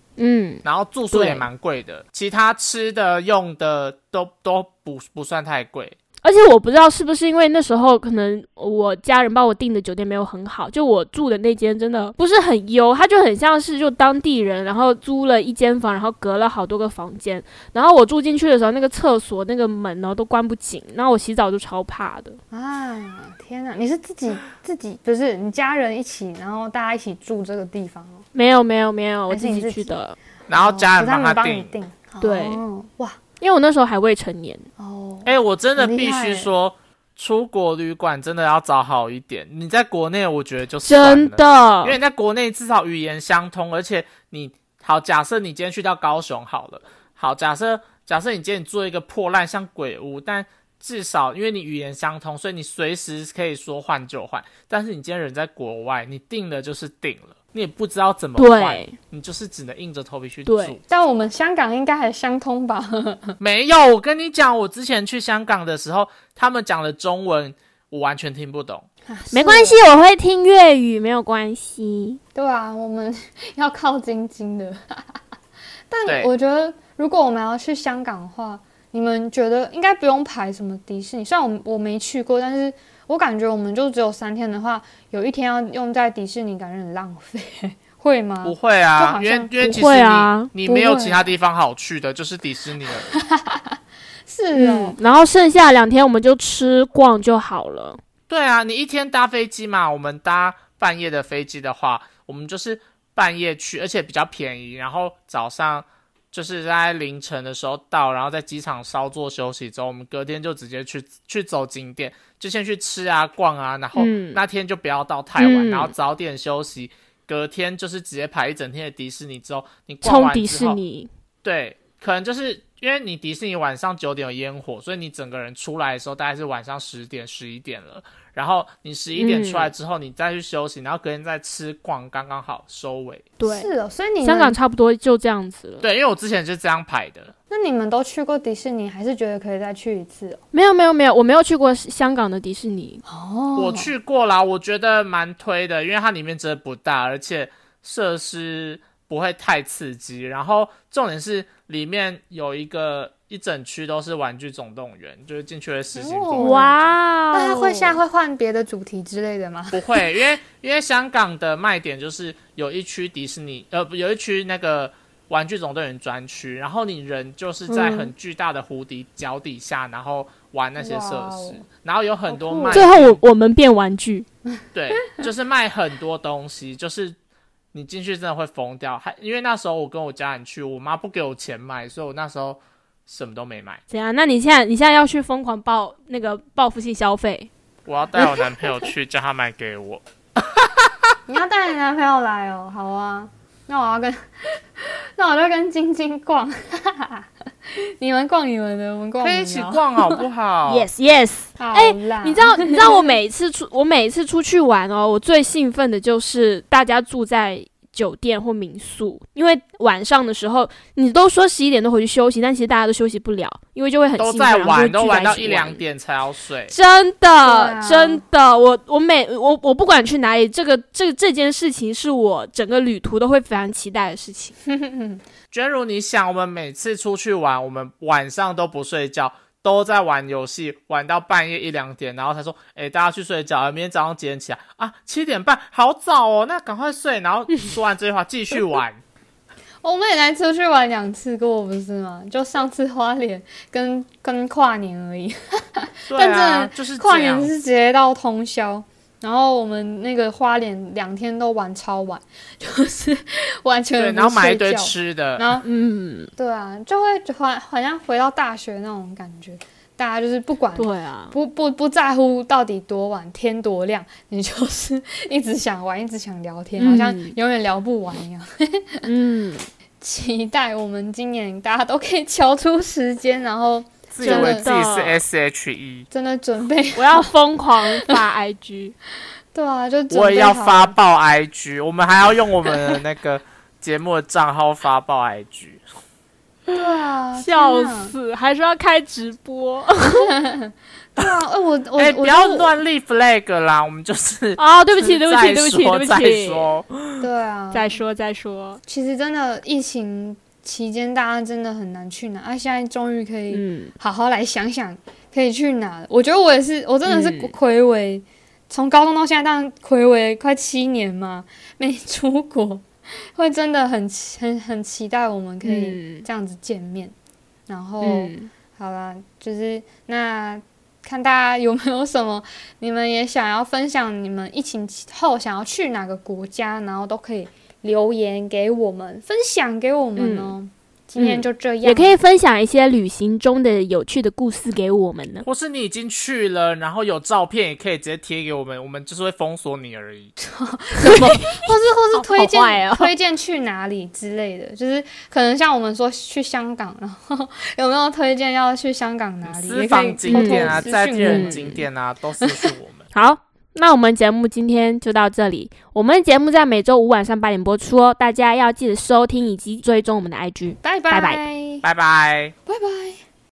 嗯，然后住宿也对蛮贵的，其他吃的用的都都不不算太贵。而且我不知道是不是因为那时候可能我家人帮我订的酒店没有很好，就我住的那间真的不是很优，它就很像是就当地人，然后租了一间房，然后隔了好多个房间，然后我住进去的时候，那个厕所那个门哦呢都关不紧，然后我洗澡就超怕的。啊，天哪！你是自 己自己不是你家人一起，然后大家一起住这个地方哦，没有没有没有，我还是自你己自己去的，然后哦家可人是他帮们他帮你订。订，对哦哇因为我那时候还未成年。哦，哎、我真的很厉必害须欸说，出国旅馆真的要找好一点。你在国内，我觉得就算了真，的因为，你在国内至少语言相通，而且你好，假设你今天去到高雄好了，好，假设假设你今天做一个破烂像鬼屋，但至少因为你语言相通，所以你随时可以说换就换。但是你今天人在国外，你定了就是定了，你也不知道怎么换，对，你就是只能硬着头皮去住对。但我们香港应该还相通吧？没有，我跟你讲，我之前去香港的时候，他们讲的中文我完全听不懂。没关系，我会听粤语，没有关系。对啊，我们 要靠晶晶的。 但对我觉得，如果我们要去香港的话，你们觉得应该不用排什么迪士尼？虽然我我没去过，但是我感觉我们就只有三天的话，有一天要用在迪士尼，感觉很浪费， 会吗？不会就啊，好像因为因为其不实会你、啊你不没有会其他地方好去的，就是迪士尼了。是哦嗯，，然后剩下两天我们就吃逛就好了。对啊，你一天搭飞机嘛，我们搭半夜的飞机的话，我们就是半夜去，而且比较便宜，然后早上。就是在凌晨的时候到，然后在机场稍作休息之后，我们隔天就直接去 去走景点，就先去吃啊、逛啊，然后嗯那天就不要到太晚，嗯然后早点休息。隔天就是直接排一整天的迪士尼之后，你逛冲完迪之士后，尼，对，可能就是因为你迪士尼晚上九点有烟火，所以你整个人出来的时候大概是晚上十点、十一点了。然后你十一点嗯出来之后，你再去休息，然后隔天再吃逛，刚刚好收尾。对，是哦。所以你们香港，差不多就这样子了。对，因为我之前就是这样排的。那你们都去过迪士尼，还是觉得可以再去一次哦？没有没有没有，我没有去过香港的迪士尼。哦我，去过啦，我觉得蛮推的，因为它里面真的不大，而且设施不会太刺激。然后重点是里面有一个一整区都是玩具总动员，就是进去会实行哦动。哇哦！那他会现在会换别的主题之类的吗？不会，因为因为香港的卖点就是有一区迪士尼，呃，不有一区那个玩具总动员专区，然后你人就是在嗯很巨大的湖底脚底下，然后玩那些设哇施哦，然后有很多好酷哦卖最后我我们变玩具，对，就是卖很多东西，就是你进去真的会疯掉。还因为那时候我跟我家人去，我妈不给我钱买，所以我那时候什么都没买。怎样？那你现在你现在要去疯狂报那个报复性消费？我要带我男朋友去，叫他买给我。你要带你男朋友来哦，好啊。那我要跟， 那我就跟晶晶逛， 你们逛你们的，我们逛我可们的哦。以一起逛好不好 Yes Yes，哎、啦你知 道，你知道我每次出我每次出去玩哦，我最兴奋的就是大家住在酒店或民宿，因为晚上的时候你都说十一点都回去休息，但其实大家都休息不了，因为就会很都兴奋，在然后就玩，聚在都玩到起一两。点才要睡。真的，啊真的，我我每我我不管去哪里，这个这这件事情是我整个旅途都会非常期待的事情。娟如，你想，我们每次出去玩，我们晚上都不睡觉，都在玩游戏，玩到半夜一两点，然后他说：“哎、大家去睡觉，明天早上几点起来啊？七点半，好早哦，那赶快睡。”然 后说完这句话，继续玩。 我们也才出去玩两次过，不是吗？就上次花莲跟 跟跨年而已，对但啊，真就是跨这年样。是直接到通宵。然后我们那个花莲两天都玩超晚， 就是完全对，不然后买一睡堆觉吃的，然后嗯，对啊，就会好好像回到大学那种感觉，大家就是不管对啊，不不不在乎到底多晚天多亮，你就是 一直想玩，一直想聊天，好像嗯永远聊不完一样。嗯，期待我们今年大家都可以瞧出时间，然后自以为真自己是的 S H E，真的准备，我要疯狂发 IG。 对啊，就准我也备要好发报 I G，我们还要用我们的那 个节目的账号发报 I G。对啊，笑天哪，死，还说要开直播对啊，哎我我哎、我不要我乱立 flag 啦，我们就是啊、对不起，对不起，再对不起，说对不再起，说，对啊，再说再说，其实真的疫情期间大家真的很难去哪，啊，现在终于可以。嗯，好好来想想可以去哪了。我觉得我也是，我真的是嗯暌违，从、高中到现在，当然暌违快七年嘛， 没出国，会真的很期很很期待我们可以嗯这样子见面。然哦后、嗯，好啦，就是那看大家有没有什么，你们也想要分享你们疫情后想要去哪个国家，然后都可以留言给我们，分享给我嗯们哦。今天就这样，也可以分享一些旅行中的有趣的故事给 我们呢。 或是你已经去了，然后有照片也可以直接贴给我们，我们就是会封锁你而已。或是或好是推荐、好坏哦推荐去哪里之类的，就是可能像我们说去香港，然后有没有推荐要去香港哪里？私也可以房偷景偷点啊，私在地讯我人们景点啊，都私讯我们。好，那我们节目今天就到这里。我们的节目在每周五晚上八点播出哦，大家要记得收听以及追踪我们的 IG。拜拜拜拜拜拜。